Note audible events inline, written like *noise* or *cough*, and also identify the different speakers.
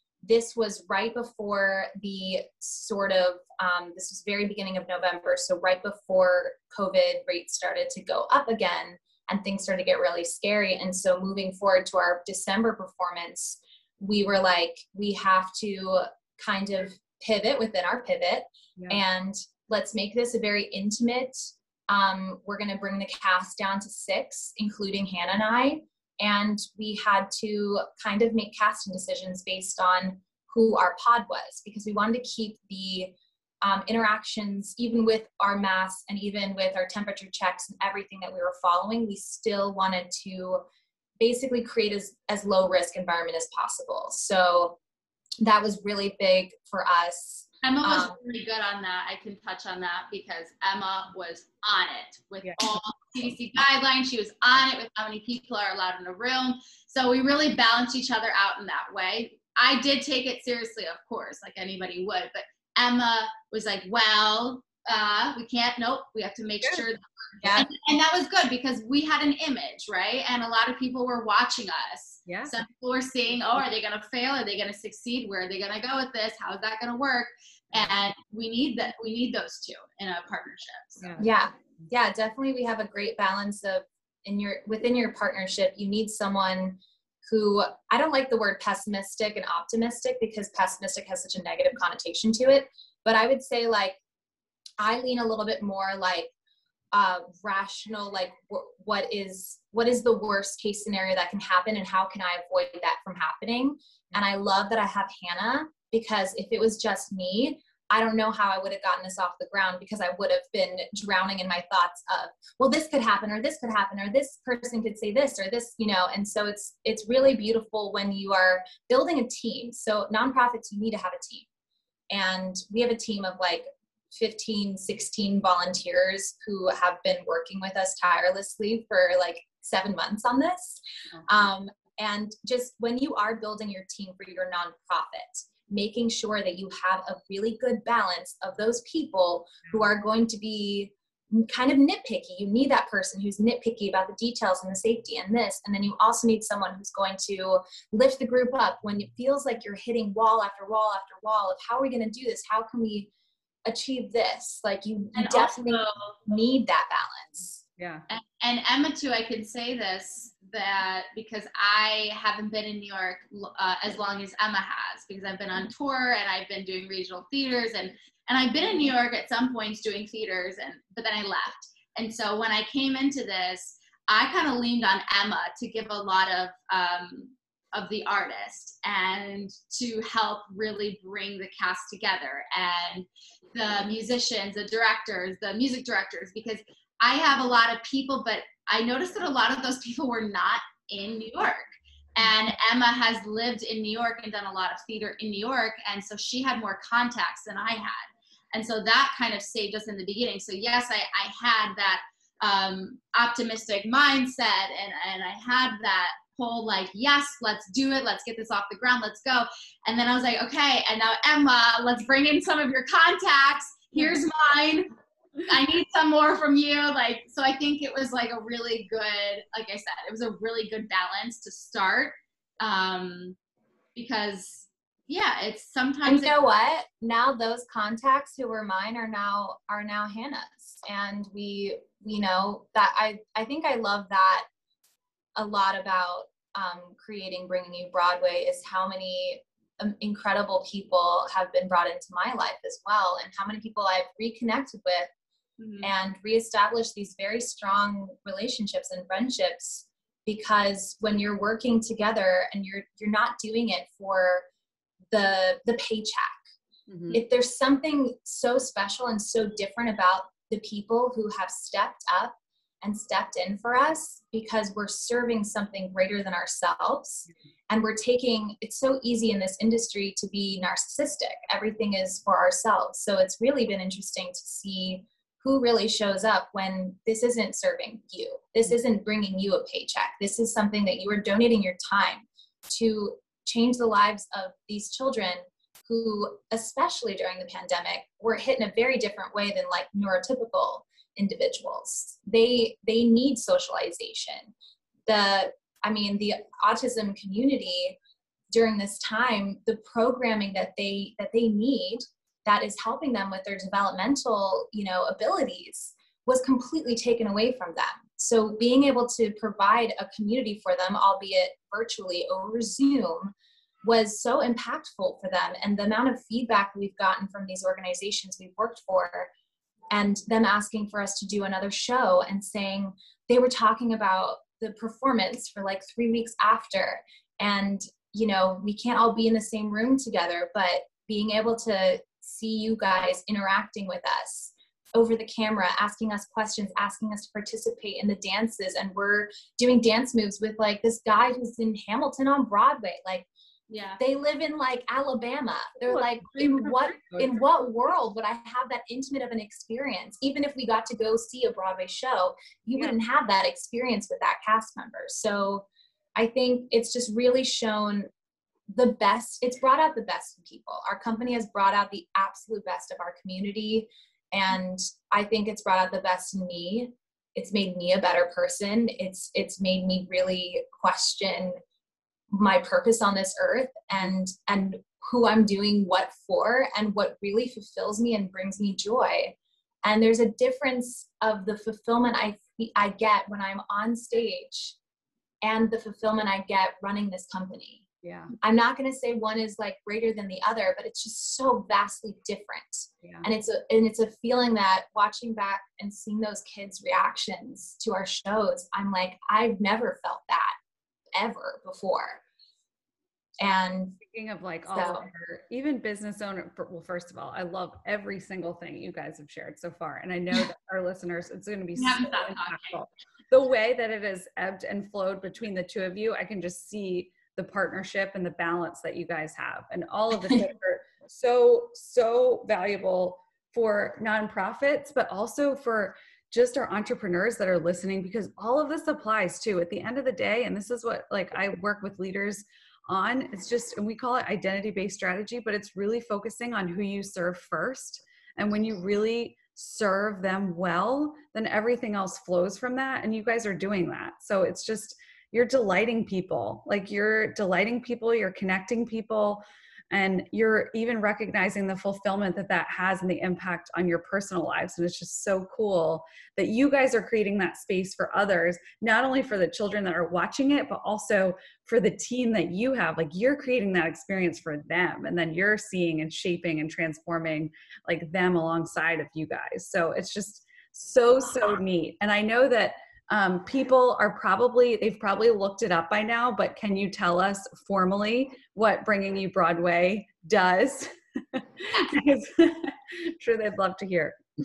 Speaker 1: this was right before the sort of um, this was very beginning of november so right before covid rates started to go up again and things started to get really scary and so moving forward to our december performance we were like we have to kind of pivot within our pivot yeah. and let's make this a very intimate um, we're going to bring the cast down to six including hannah and i. And we had to kind of make casting decisions based on who our pod was because we wanted to keep the um, interactions even with our masks and even with our temperature checks and everything that we were following we still wanted to basically create as, as low risk environment as possible. So that was really big for us
Speaker 2: Emma was um, really good on that. I can touch on that because Emma was on it with yeah. all CDC guidelines. She was on it with how many people are allowed in a room. So we really balanced each other out in that way. I did take it seriously, of course, like anybody would, but Emma was like, well, uh, we can't, nope, we have to make sure. That yeah. And, and, that was good because we had an image, right? And a lot of people were watching us.
Speaker 3: Yeah.
Speaker 2: Some people were seeing, oh, are they going to fail? Are they going to succeed? Where are they going to go with this? How is that going to work? And we need that. We need those two in a partnership.
Speaker 1: So. Yeah. yeah. Yeah. Definitely. We have a great balance of in your, within your partnership, you need someone who I don't like the word pessimistic and optimistic because pessimistic has such a negative connotation to it. But I would say like I lean a little bit more like uh, rational, like w- what is what is the worst case scenario that can happen, and how can I avoid that from happening? And I love that I have Hannah because if it was just me, I don't know how I would have gotten this off the ground because I would have been drowning in my thoughts of, well, this could happen, or this could happen, or this person could say this, or this, you know. And so it's it's really beautiful when you are building a team. So nonprofits, you need to have a team, and we have a team of like 15, 16 volunteers who have been working with us tirelessly for like seven months on this. Um, and just when you are building your team for your nonprofit, making sure that you have a really good balance of those people who are going to be kind of nitpicky. You need that person who's nitpicky about the details and the safety and this. And then you also need someone who's going to lift the group up when it feels like you're hitting wall after wall after wall of how are we going to do this? How can we achieve this? Like you, you definitely also, need that balance.
Speaker 3: Yeah.
Speaker 2: And, and Emma too, I can say this that because I haven't been in New York uh, as long as Emma has, because I've been on tour and I've been doing regional theaters and and I've been in New York at some points doing theaters and but then I left. And so when I came into this, I kind of leaned on Emma to give a lot of um, of the artist and to help really bring the cast together and the musicians, the directors, the music directors, because I have a lot of people, but I noticed that a lot of those people were not in New York. And Emma has lived in New York and done a lot of theater in New York. And so she had more contacts than I had. And so that kind of saved us in the beginning. So, yes, I, I had that um, optimistic mindset and, and I had that whole like, yes, let's do it. Let's get this off the ground. Let's go. And then I was like, okay. And now, Emma, let's bring in some of your contacts. Here's mine. I need some more from you. Like, so I think it was like a really good, like I said, it was a really good balance to start. Um, because yeah, it's sometimes.
Speaker 1: And you know what? Now those contacts who were mine are now are now Hannah's, and we, you know, that I I think I love that a lot about um, creating bringing you Broadway is how many um, incredible people have been brought into my life as well, and how many people I've reconnected with mm-hmm. and reestablish these very strong relationships and friendships because when you're working together and you're you're not doing it for the the paycheck mm-hmm. if there's something so special and so different about the people who have stepped up and stepped in for us because we're serving something greater than ourselves mm-hmm. and we're taking it's so easy in this industry to be narcissistic everything is for ourselves so it's really been interesting to see who really shows up when this isn't serving you. This mm-hmm. isn't bringing you a paycheck. This is something that you are donating your time to change the lives of these children who especially during the pandemic were hit in a very different way than like neurotypical individuals. They they need socialization. The i mean the autism community during this time the programming that they that they need that is helping them with their developmental you know abilities was completely taken away from them. So being able to provide a community for them albeit virtually over zoom was so impactful for them. And the amount of feedback we've gotten from these organizations we've worked for and them asking for us to do another show and saying they were talking about the performance for like three weeks after. And you know we can't all be in the same room together but being able to see you guys interacting with us over the camera asking us questions asking us to participate in the dances. And we're doing dance moves with like this guy who's in hamilton on broadway. Like
Speaker 2: yeah.
Speaker 1: they live in like alabama. They're like in what in *laughs* what world would i have that intimate of an experience? Even if we got to go see a broadway show you yeah. wouldn't have that experience with that cast member. So i think it's just really shown the best it's brought out the best in people our company has brought out the absolute best of our community and i think it's brought out the best in me it's made me a better person it's it's made me really question my purpose on this earth and and who I'm doing what for and what really fulfills me and brings me joy. And there's a difference of the fulfillment I I get when I'm on stage and the fulfillment I get running this company.
Speaker 3: Yeah.
Speaker 1: I'm not going to say one is like greater than the other, but it's just so vastly different.
Speaker 3: Yeah.
Speaker 1: And it's a and it's a feeling that watching back and seeing those kids' reactions to our shows, I'm like I've never felt that ever before. And
Speaker 3: speaking of like all so, even business owner, well, first of all, I love every single thing you guys have shared so far. And I know *laughs* that our listeners, it's going to be so impactful. The way that it has ebbed and flowed between the two of you, I can just see the partnership and the balance that you guys have. And all of *laughs* this are so, so valuable for nonprofits, but also for just our entrepreneurs that are listening because all of this applies too. At the end of the day and this is what like i work with leaders on it's just and we call it identity based strategy but it's really focusing on who you serve first. And when you really serve them well then everything else flows from that and you guys are doing that. So it's just you're delighting people like you're delighting people you're connecting people and you're even recognizing the fulfillment that that has and the impact on your personal lives and it's just so cool that you guys are creating that space for others not only for the children that are watching it but also for the team that you have like you're creating that experience for them and then you're seeing and shaping and transforming like them alongside of you guys. So it's just so so neat and i know that um, people are probably they've probably looked it up by now but can you tell us formally what bringing you broadway does? *laughs* Sure they'd love to hear.